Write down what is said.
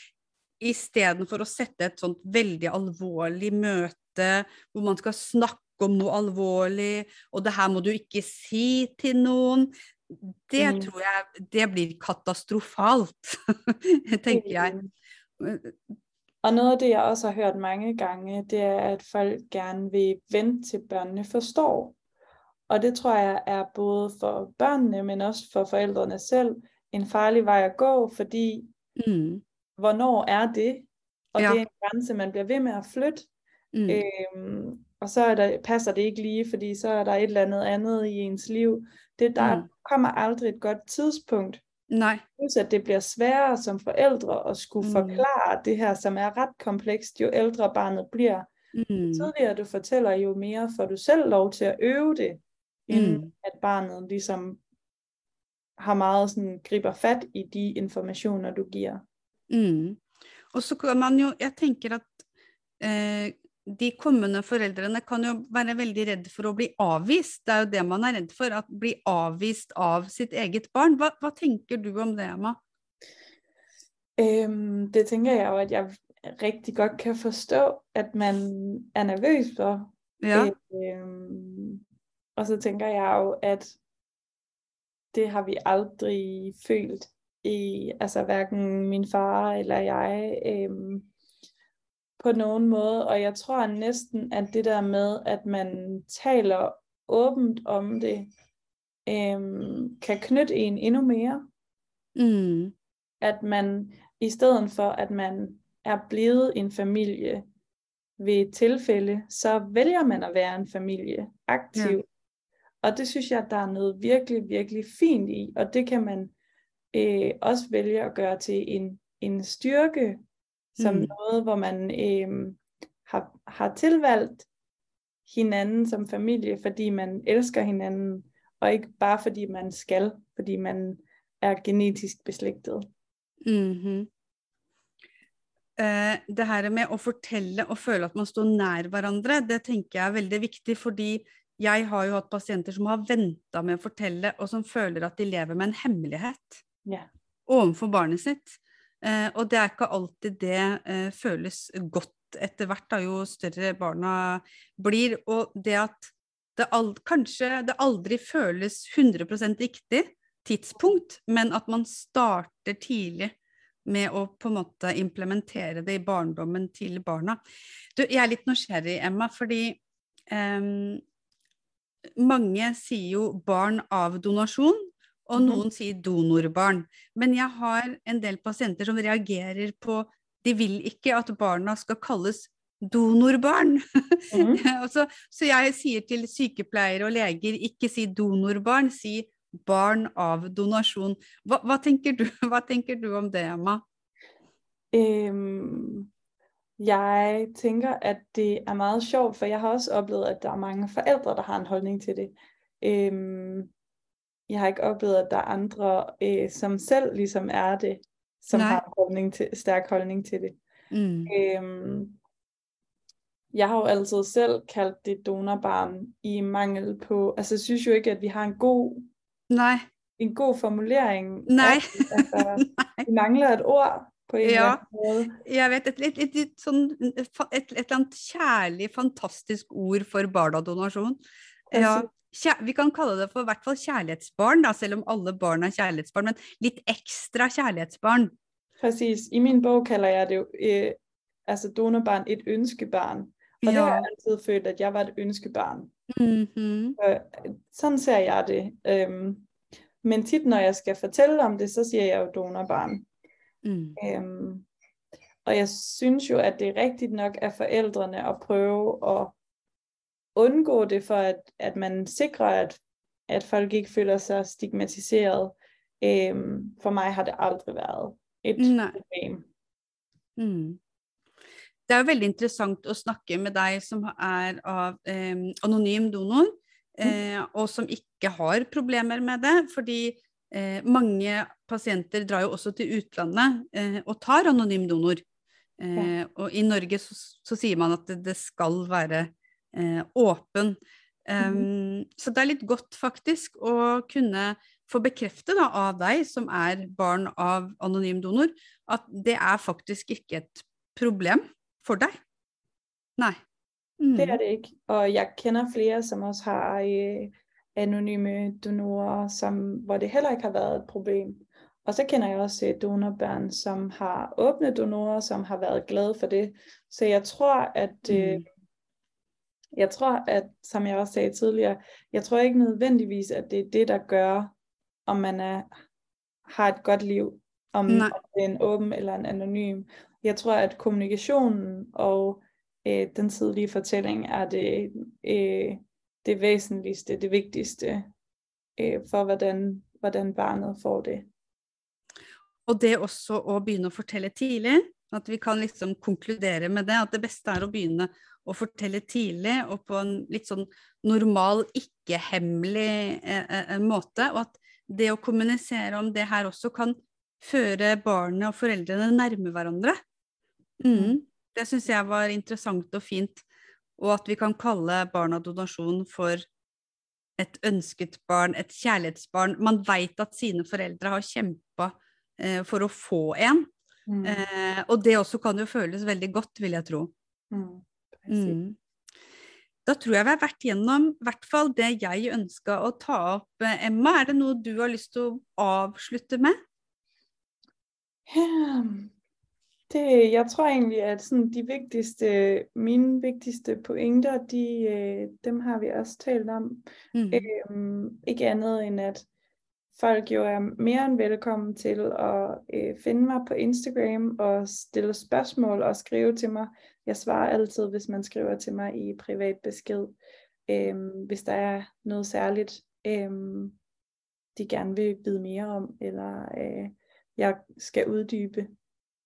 istedenfor å sette et sånt veldig alvorlig møte hvor man skal snakke om noe alvorlig, og det her må du ikke si til noen. Det mm. tror jeg det blir katastrofalt, tenker jeg. Og noe av det, jeg også har hørt mange gange, det er, at folk gerne vil vente til børnene forstår. Og det tror jeg er både for børnene, men også for forældrene selv, en farlig vei å gå, fordi mm hvornår er det? Og ja. det er en grense man blir ved med at flytte. Mm. Øhm, og så er der, passer det ikke lige, fordi så er der et eller andet andet i ens liv. Det der mm. kommer aldri et godt tidspunkt. Nej. Plus at det bliver sværere som forældre at skulle mm. forklare det her, som er ret komplekst, jo ældre barnet bliver. Mm. Tidligere du fortæller, jo mere får du selv lov til at øve det, end mm. at barnet ligesom har meget sådan, griber fat i de informationer, du giver. Mm. Og så kan man jo Jeg tenker at eh, de kommende foreldrene kan jo være veldig redd for å bli avvist. Det er jo det man er redd for, at bli avvist av sitt eget barn. Hva, hva tenker du om det, Emma? Um, det tenker jeg jo at jeg riktig godt kan forstå, at man er nervøs for. Ja. Um, og så tenker jeg jo, at det har vi aldri følt i, altså hverken min far eller jeg, øhm, på nogen måde. Og jeg tror næsten, at det der med, at man taler åbent om det, øhm, kan knytte en endnu mere. Mm. At man, i stedet for at man er blevet en familie ved et tilfælde, så vælger man at være en familie aktiv. Ja. Og det synes jeg, der er noget virkelig, virkelig fint i, og det kan man øh, også vælge at gøre til en, en styrke, som mm. noget, hvor man øh, har, har tilvalgt hinanden som familie, fordi man elsker hinanden, og ikke bare fordi man skal, fordi man er genetisk beslægtet. Mm-hmm. Uh, det her med å fortelle og føle at man står nær hverandre, det tenker jeg er veldig viktig, fordi jeg har jo hatt pasienter som har venta med å fortelle, og som føler at de lever med en hemmelighet yeah. overfor barnet sitt. Eh, og det er ikke alltid det eh, føles godt etter hvert, da, jo større barna blir. Og det at det ald kanskje det aldri føles 100 riktig tidspunkt, men at man starter tidlig med å på en måte implementere det i barndommen til barna. Du, jeg er litt nysgjerrig, Emma, fordi um, mange sier jo barn av donasjon, og mhm. noen sier donorbarn. Men jeg har en del pasienter som reagerer på De vil ikke at barna skal kalles donorbarn. Mm. så, så jeg sier til sykepleiere og leger ikke si donorbarn, si barn av donasjon. Hva, hva, tenker, du, hva tenker, du, om det, Emma? Um, jeg tenker at det er meget sjovt, for jeg har også opplevd at det er mange forældre, der har en holdning til det. Um, jeg har ikke oplevet, at der er andre, øh, som selv ligesom er det, som Nej. har en holdning til, stærk holdning til det. Mm. Øhm, jeg har jo altid selv kaldt det donorbarn i mangel på, altså jeg synes jo ikke, at vi har en god, Nej. en god formulering. Nej. altså, vi mangler et ord på en ja, måde. Jeg vet, et, et, et, et, sånn, et, et, et eller annet kjærlig, fantastisk ord for barna-donasjon. Ja, vi kan kalle det for i hvert fall kjærlighetsbarn, da, selv om alle barn er kjærlighetsbarn, men litt ekstra kjærlighetsbarn. Præcis. I min bok kalder jeg det jo eh, altså donorbarn et ønskebarn. Og ja. det har jeg alltid følt, at jeg var et ønskebarn. Mm -hmm. Sånn ser jeg det. Um, men tit når jeg skal fortelle om det, så sier jeg jo donorbarn. Mm. Um, og jeg synes jo, at det er riktig nok av forældrene å prøve at undgå det, for at, at man sikrer, at, at folk ikke føler seg stigmatiseret. Um, for meg har det aldri vært et Nei. problem. Mm. Det er jo veldig interessant å snakke med deg som er av um, anonym donor, eh, og som ikke har problemer med det. Fordi eh, mange pasienter drar jo også til utlandet eh, og tar anonym donor. Eh, Og i Norge så, så sier man at det, det skal være åpen. Um, Så det er litt godt faktisk å kunne få bekrefte da, av deg som er barn av anonym donor, at det er faktisk ikke et problem for deg. Nei. Mm. Det er det ikke. Og jeg kjenner flere, som også har anonyme donorer, som, hvor det heller ikke har vært et problem. Og så kjenner jeg også donorbarn som har åpne donorer, som har vært glade for det. Så jeg tror, at øh, Mm. Jeg tror, at som jeg også sagde tidligere, jeg tror ikke nødvendigvis, at det er det, der gør, om man er, har et godt liv, om, om det er en åben eller en anonym. Jeg tror, at kommunikationen og øh, den tidlige fortælling er det, øh, det væsentligste, det vigtigste øh, for, hvordan, hvordan barnet får det. Og det også å begynne å fortelle tidlig, at vi kan liksom konkludere med det, at det beste er å begynne å fortelle tidlig og på en litt sånn normal, ikke-hemmelig eh, eh, måte, og at det å kommunisere om det her også kan føre barnet og foreldrene nærme hverandre. Mm. Det syns jeg var interessant og fint, og at vi kan kalle barna donasjon for et ønsket barn, et kjærlighetsbarn. Man veit at sine foreldre har kjempa eh, for å få en. Mm. Eh, og det også kan jo føles veldig godt, vil jeg tro. Mm. Mm. Da tror jeg vi har vært gjennom i hvert fall det jeg ønska å ta opp. Eh, Emma, er det noe du har lyst til å avslutte med? Det, jeg tror egentlig, at sånn, de viktigste, mine vigtigste poengter, de, øh, dem har vi også talt om. Mm. Øhm, ikke annet enn at folk jo er mer enn velkommen til å øh, finne meg på Instagram og stille spørsmål og skrive til mig. Jeg svarer altid, hvis man skriver til meg i privat besked, øhm, hvis der er noe særligt, øhm, de gerne vil vide mer om, eller øh, jeg skal utdype.